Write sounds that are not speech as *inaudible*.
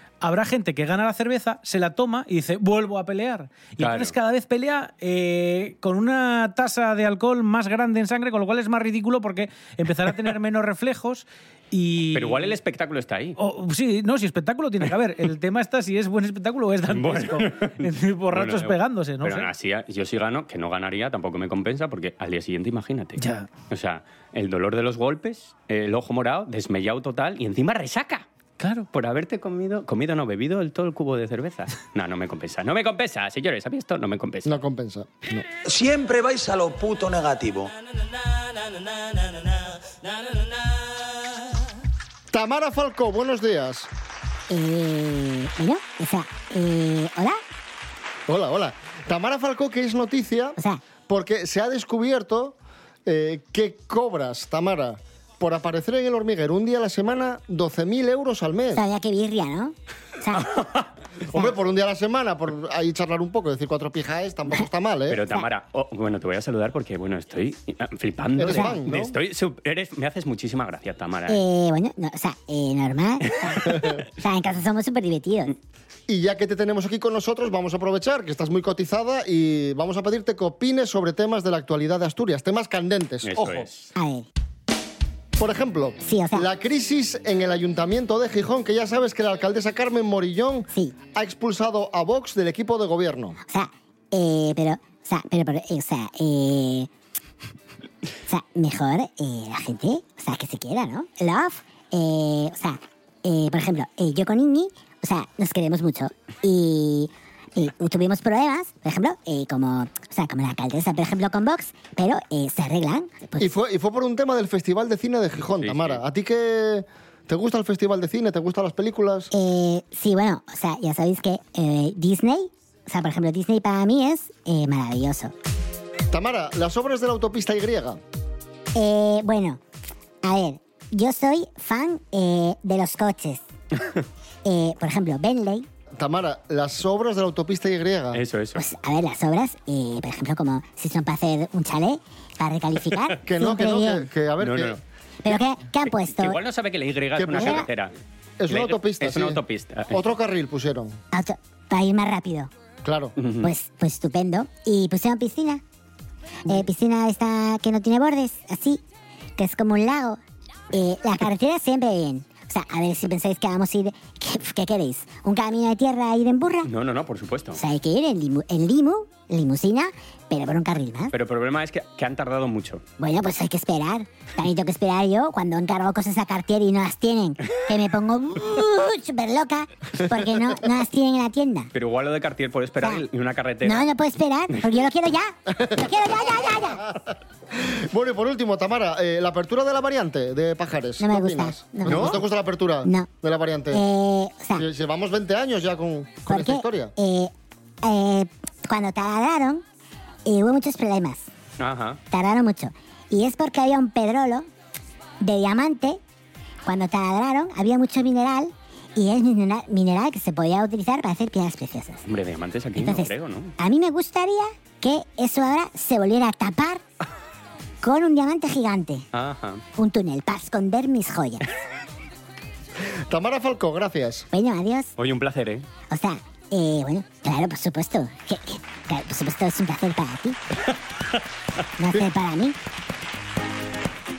habrá gente que gana la cerveza, se la toma y dice, vuelvo a pelear. Y Claro. entonces cada vez pelea eh, con una tasa de alcohol más grande en sangre, con lo cual es más ridículo porque empezará a tener *laughs* menos reflejos y... Pero igual el espectáculo está ahí. O- sí, no, si espectáculo tiene que haber. El tema está si es buen espectáculo o es dantesco. *laughs* Borrachos Bueno, pegándose, ¿no? Pero sé. así, yo si gano, que no ganaría, tampoco me compensa, porque al día siguiente, imagínate. Ya. O sea, el dolor de los golpes, el ojo morado, desmellado total y encima resaca. Claro. Por haberte comido, comido no, bebido el, todo el cubo de cerveza. No, no me compensa. No me compensa, señores. ¿Habéis esto? No me compensa. No compensa. no. Siempre vais a lo puto negativo. Tamara Falcó, buenos días. Eh, bueno, o sea, eh, hola. Hola, hola. Tamara Falcó, que es noticia porque se ha descubierto eh, que cobras, Tamara, por aparecer en el hormiguero un día a la semana 12.000 euros al mes. Sabía que birria, ¿no? O sea, *laughs* Hombre, por un día a la semana, por ahí charlar un poco, decir cuatro pijaes, tampoco está mal, ¿eh? Pero Tamara, oh, bueno, te voy a saludar porque, bueno, estoy eh, flipando. Eres de- fan, ¿no? de- estoy eres- me haces muchísima gracia, Tamara. eh, bueno, no, o sea, eh, normal. O sea, *laughs* o sea, en casa somos súper divertidos. Y ya que te tenemos aquí con nosotros, vamos a aprovechar que estás muy cotizada y vamos a pedirte que opines sobre temas de la actualidad de Asturias, temas candentes. Eso Ojo. es. A ver, Por ejemplo, la crisis en el ayuntamiento de Gijón, que ya sabes que la alcaldesa Carmen Morillón ha expulsado a Vox del equipo de gobierno. o sea, eh, pero, o sea, pero, pero, eh, o sea, eh, o sea, mejor eh, la gente, o sea, que se quiera, ¿no? Love, eh, o sea, por ejemplo, yo con Inni, o sea, nos queremos mucho y, y tuvimos problemas, por ejemplo, eh, como, o sea, como la alcaldesa, por ejemplo, con Vox, pero eh, se arreglan. Pues, Y fue, y fue por un tema del Festival de Cine de Gijón, Tamara. ¿A ti qué te gusta el Festival de Cine? ¿Te gustan las películas? Eh, sí, bueno, o sea, ya sabéis que eh, Disney, o sea, por ejemplo, Disney para mí es eh, maravilloso. Tamara, las obras de la autopista Y. Eh, bueno, a ver, yo soy fan eh, de los coches. *laughs* Eh, por ejemplo, Bentley. Tamara, las obras de la autopista Y. Eso, eso. Pues, a ver, las obras, eh, por ejemplo, como si son para hacer un chalet, para recalificar. *laughs* Que no, que no, que, que, a ver, No, que... no, no. ¿Pero qué, qué han puesto? Que igual no sabe que la Y es ¿Qué una carretera. Es una autopista, Es una sí. autopista. Otro carril pusieron. Auto- para ir más rápido. Claro. Pues, pues estupendo. Y pusieron piscina. Eh, piscina esta que no tiene bordes, así, que es como un lago. Eh, la carretera siempre bien. O sea, a ver si pensáis que vamos a ir... ¿Qué, qué queréis? ¿Un camino de tierra a ir en burra? No, no, no, por supuesto. O sea, hay que ir en, limu, en limu, limusina, pero por un carril más. Pero el problema es que, que han tardado mucho. Bueno, pues hay que esperar. También tengo que esperar yo cuando encargo cosas a Cartier y no las tienen. Que me pongo *laughs* uh, súper loca porque no, no las tienen en la tienda. Pero igual lo de Cartier puede esperar y una carretera. No, no puedo esperar, porque yo lo quiero ya. Lo quiero ya, ya, ya, ya. Bueno, y por último, Tamara, eh, la apertura de la variante de Pajares. No me ¿qué gusta, opinas? no me ¿No gusta. te gusta la apertura No. de la variante? Eh, o sea, Lle- Llevamos 20 años ya con, con esta porque historia. eh, eh, cuando taladraron eh, hubo muchos problemas. Ajá. Tardaron mucho. Y es porque había un pedrolo de diamante. Cuando taladraron había mucho mineral y es mineral, mineral que se podía utilizar para hacer piedras preciosas. Hombre, diamantes aquí Entonces, no creo, ¿no? A mí me gustaría que eso ahora se volviera a tapar *laughs* con un diamante gigante. Ajá. Un túnel para esconder mis joyas. Tamara Falcó, gracias. Bueno, adiós. Oye, un placer, ¿eh? O sea, eh, bueno, claro, por supuesto. Que- que- claro, por supuesto, es un placer para ti. Un placer *laughs* para mí.